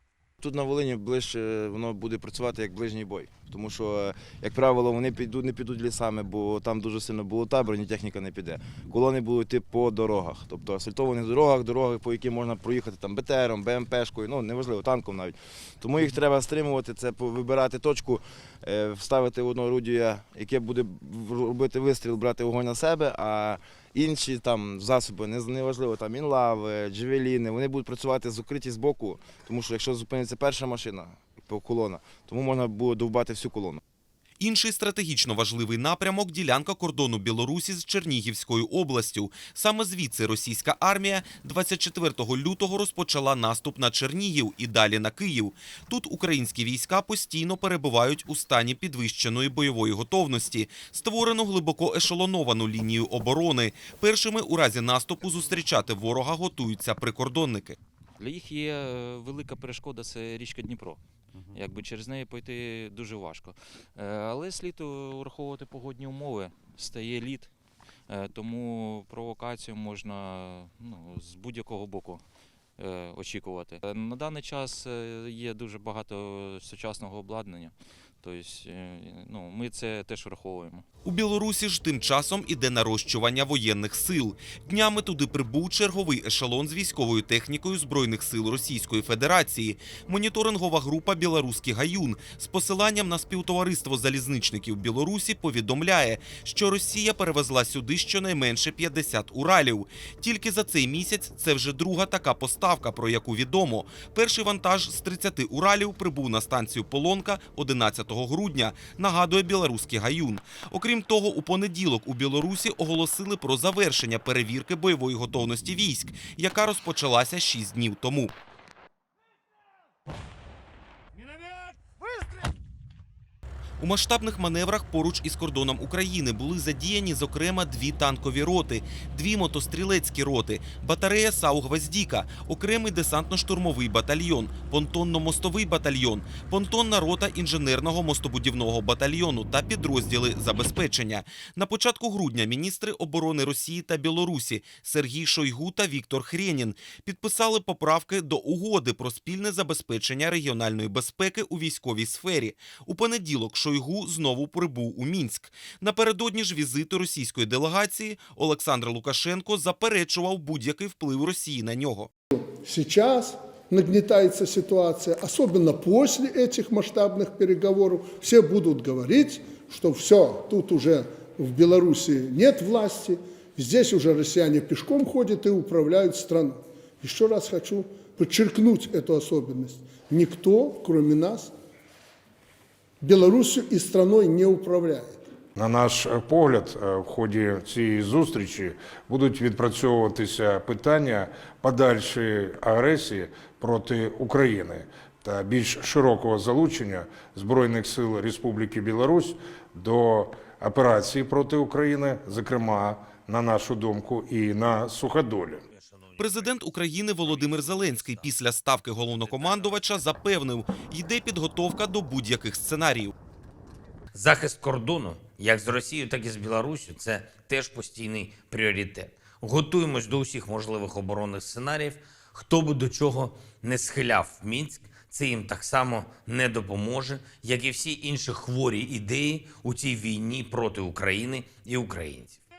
Тут на Волині ближче воно буде працювати як ближній бой. Тому що, як правило, вони підуть, не підуть лісами, бо там дуже сильно болота, бронетехніка не піде. Колони будуть йти по дорогах, тобто асфальтованих дорогах, дорогах, по яким можна проїхати там БТРом, БМПшкою, ну неважливо, танком навіть. Тому їх треба стримувати, це вибирати точку, е, вставити одне орудія, яке буде робити вистріл, брати вогонь на себе, а інші там засоби, неважливо, там інлави, джевеліни, вони будуть працювати з укриті з боку, тому що якщо зупиниться перша машина, по- колона, тому можна буде довбати всю колону. Інший стратегічно важливий напрямок – ділянка кордону Білорусі з Чернігівською областю. Саме звідси російська армія 24 лютого розпочала наступ на Чернігів і далі на Київ. Тут українські війська постійно перебувають у стані підвищеної бойової готовності. Створено глибоко ешелоновану лінію оборони. Першими у разі наступу зустрічати ворога готуються прикордонники. Для їх є е, велика перешкода це річка Дніпро. Якби через неї пройти дуже важко. Е, Але слід ураховувати погодні умови. Стає лід, е, тому провокацію можна ну, з будь-якого боку е, очікувати. На даний час є дуже багато сучасного обладнання. Тобто, е, ну, ми це теж враховуємо. У Білорусі ж тим часом іде нарощування воєнних сил. Днями туди прибув черговий ешелон з військовою технікою Збройних сил Російської Федерації. Моніторингова група Білоруський гаюн з посиланням на співтовариство залізничників Білорусі повідомляє, що Росія перевезла сюди щонайменше 50 уралів. Тільки за цей місяць це вже друга така поставка, про яку відомо. Перший вантаж з 30 уралів прибув на станцію Полонка 11 грудня. Нагадує білоруський гаюн. Окрім того, у понеділок у Білорусі оголосили про завершення перевірки бойової готовності військ, яка розпочалася 6 днів тому. У масштабних маневрах поруч із кордоном України були задіяні, зокрема, дві танкові роти, дві мотострілецькі роти, батарея САУ «Гвоздіка», окремий десантно-штурмовий батальйон, понтонно-мостовий батальйон, понтонна рота інженерного мостобудівного батальйону та підрозділи забезпечення. На початку грудня міністри оборони Росії та Білорусі Сергій Шойгу та Віктор Хренін підписали поправки до угоди про спільне забезпечення регіональної безпеки у військовій сфері. У понеділок Шойгу знову прибув у мінськ. Напередодні ж візиту російської делегації Олександр Лукашенко заперечував будь-який вплив Росії на нього. Сейчас нагнетается ситуація, особливо после цих масштабних переговорів, всі будуть говорить, що все, тут уже в Білорусі нет власти, здесь уже россияне пешком ходят и управляют І ще раз хочу подчеркнуть эту особенность. ніхто, крім нас, Беларусью и страной не управляет. На наш е, погляд, е, в ході цієї зустрічі будуть відпрацьовуватися питання подальшої агресії проти України та більш широкого залучення Збройних сил Республіки Білорусь до операції проти України, зокрема, на нашу думку, і на суходолі. Президент України Володимир Зеленський після ставки головнокомандувача запевнив, йде підготовка до будь-яких сценаріїв. Захист кордону, як з Росією, так і з Білоруссю, це теж постійний пріоритет. Готуємось до усіх можливих оборонних сценаріїв. Хто би до чого не схиляв Мінськ, це їм так само не допоможе, як і всі інші хворі ідеї у цій війні проти України і українців.